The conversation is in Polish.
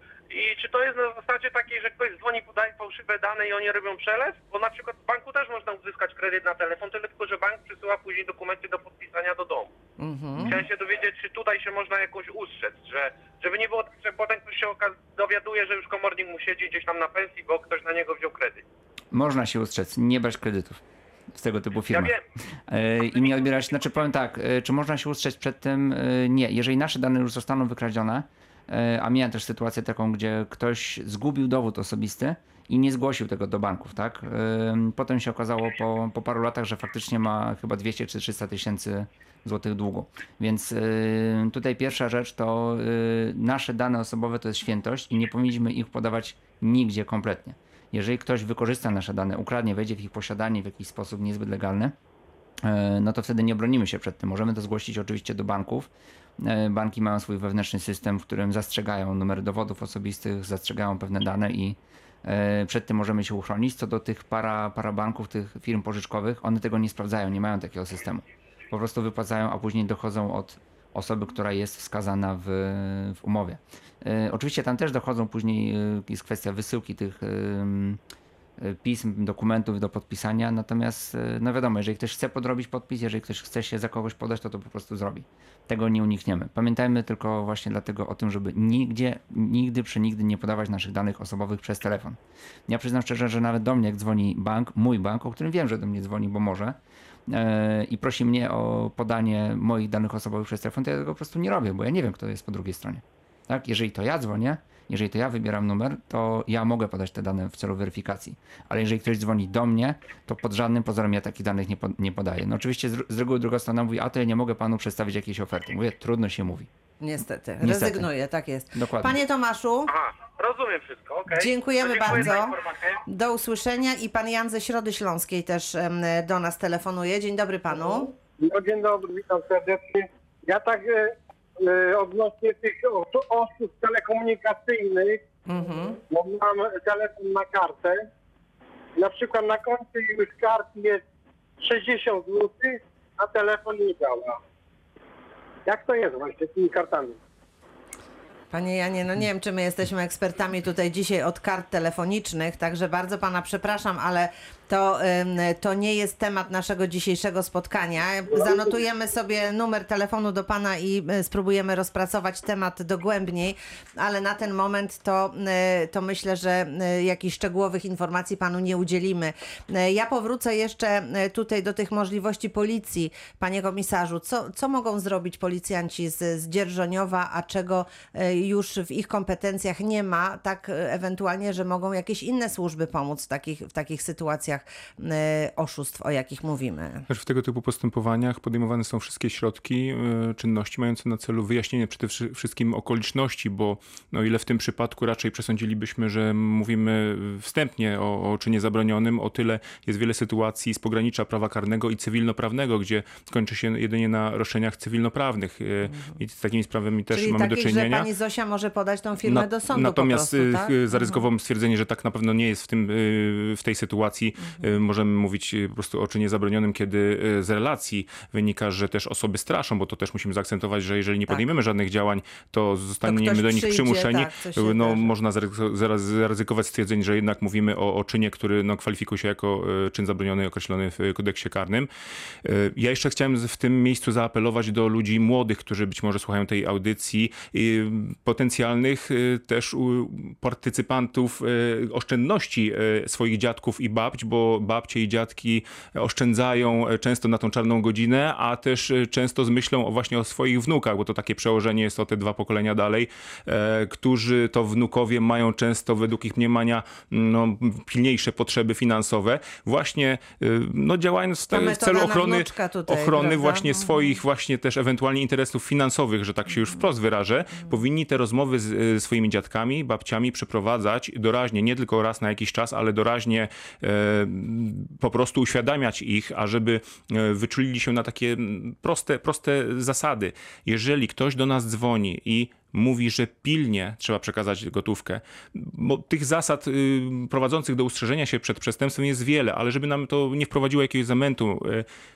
I czy to jest na zasadzie takiej, że ktoś dzwoni, podaje fałszywe dane i oni robią przelew? Bo na przykład w banku też można uzyskać kredyt na telefon, tylko że bank przysyła później dokumenty do podpisania do domu. Chciałem się dowiedzieć, czy tutaj się można jakoś ustrzec, że, żeby nie było tak, że potem ktoś się dowiaduje, że już komornik mu siedzi gdzieś tam na pensji, bo ktoś na niego wziął kredyt. Można się ustrzec, nie brać kredytów z tego typu firmach. wiem, E, I nie odbierać, znaczy powiem tak, e, czy można się ustrzec przed tym? E, Nie. Jeżeli nasze dane już zostaną wykradzione, a miałem też sytuację taką, gdzie ktoś zgubił dowód osobisty i nie zgłosił tego do banków, tak? Potem się okazało po, po paru latach, że faktycznie ma chyba 200 czy 300 tysięcy złotych długu. Więc tutaj pierwsza rzecz to nasze dane osobowe to jest świętość i nie powinniśmy ich podawać nigdzie kompletnie. Jeżeli ktoś wykorzysta nasze dane, ukradnie, wejdzie w ich posiadanie w jakiś sposób niezbyt legalny, e, no to wtedy nie bronimy się przed tym. Możemy to zgłosić oczywiście do banków. E, Banki mają swój wewnętrzny system, w którym zastrzegają numery dowodów osobistych, zastrzegają pewne dane i e, przed tym możemy się uchronić. Co do tych para, parabanków, tych firm pożyczkowych, one tego nie sprawdzają, nie mają takiego systemu. Po prostu wypłacają, a później dochodzą od osoby, która jest wskazana w, w umowie. E, Oczywiście tam też dochodzą później, e, jest kwestia wysyłki tych e, pism, dokumentów do podpisania, natomiast no wiadomo, jeżeli ktoś chce podrobić podpis, jeżeli ktoś chce się za kogoś podać, to to po prostu zrobi. Tego nie unikniemy. Pamiętajmy tylko właśnie dlatego o tym, żeby nigdzie, nigdy, przenigdy nie podawać naszych danych osobowych przez telefon. Ja przyznam szczerze, że nawet do mnie jak dzwoni bank, mój bank, o którym wiem, że do mnie dzwoni, bo może, i prosi mnie o podanie moich danych osobowych przez telefon, to ja tego po prostu nie robię, bo ja nie wiem, kto jest po drugiej stronie. Tak? Jeżeli to ja dzwonię, jeżeli to ja wybieram numer, to ja mogę podać te dane w celu weryfikacji. Ale jeżeli ktoś dzwoni do mnie, to pod żadnym pozorem ja takich danych nie, po, nie podaję. No oczywiście z, z reguły druga strona mówi, a to ja nie mogę panu przedstawić jakiejś oferty. Mówię, trudno się mówi. Niestety, Niestety. rezygnuję, tak jest. Dokładnie. Panie Tomaszu, Aha, rozumiem wszystko, okej. Dziękujemy dziękuję bardzo. do usłyszenia i pan Jan ze Środy Śląskiej też do nas telefonuje. Dzień dobry panu. No dzień dobry, witam serdecznie. Ja tak e, odnośnie tych os- oszustw telekomunikacyjnych, Mhm. bo mam telefon na kartę. Na przykład na końcu już karty jest 60 zł, a telefon nie działa. Jak to jest właśnie z tymi kartami? Panie Janie, no nie wiem, czy my jesteśmy ekspertami tutaj dzisiaj od kart telefonicznych, także bardzo pana przepraszam, ale to, to nie jest temat naszego dzisiejszego spotkania. Zanotujemy sobie numer telefonu do pana i e, spróbujemy rozpracować temat dogłębniej, ale na ten moment to, e, to myślę, że e, jakichś szczegółowych informacji panu nie udzielimy. Ja powrócę jeszcze tutaj do tych możliwości policji, panie komisarzu. Co, co mogą zrobić policjanci z, z Dzierżoniowa, a czego już w ich kompetencjach nie ma, tak ewentualnie, że mogą jakieś inne służby pomóc w takich, w takich sytuacjach e, oszustw, o jakich mówimy? Też w tego typu postępowaniach podejmowane są wszystkie środki, y, czynności mające na celu wyjaśnienie przede wszy- wszystkim okoliczności, bo no ile w tym przypadku raczej przesądzilibyśmy, że mówimy wstępnie o, o czynie zabronionym, o tyle jest wiele sytuacji z pogranicza prawa karnego i cywilnoprawnego, gdzie kończy się jedynie na roszczeniach cywilnoprawnych y, i z takimi sprawami też Czyli mamy do takich, czynienia. że pani Zosia może podać tą firmę Na- do sądu Natomiast po prostu, tak? zaryzykowałbym stwierdzenie, że tak na pewno nie jest w, tym, w tej sytuacji. Y, Możemy mówić y, po prostu o czynie zabronionym, kiedy y, z relacji wynika, że też osoby straszą, bo to też musimy zaakcentować, że jeżeli nie Tak. podejmiemy żadnych działań, to zostaniemy do nich przyjdzie, przymuszeni. tak, no, można zaryzykować stwierdzenie, że jednak mówimy o, o czynie, który no, kwalifikuje się jako czyn zabroniony określony w kodeksie karnym. Ja jeszcze chciałem w tym miejscu zaapelować do ludzi młodych, którzy być może słuchają tej audycji, potencjalnych też partycypantów oszczędności swoich dziadków i babć, bo babcie i dziadki oszczędzają y, często na tą czarną godzinę, a też y, często z myślą właśnie o swoich wnukach, bo to takie przełożenie jest o te dwa pokolenia dalej, e, którzy to wnukowie mają często według ich mniemania no, pilniejsze potrzeby finansowe, właśnie no, działając w, te- w celu ochrony, tutaj, ochrony prawda? właśnie Mhm. swoich właśnie też ewentualnie interesów finansowych, że tak się już wprost wyrażę, powinni te rozmowy z swoimi dziadkami, babciami przeprowadzać doraźnie, nie tylko raz na jakiś czas, ale doraźnie e, po prostu uświadamiać ich, ażeby e, wyczulili się na takie proste, proste zasady. Jeżeli ktoś do nas dzwoni i mówi, że pilnie trzeba przekazać gotówkę. Bo tych zasad y, prowadzących do ustrzeżenia się przed przestępstwem jest wiele, ale żeby nam to nie wprowadziło jakiegoś zamętu, y,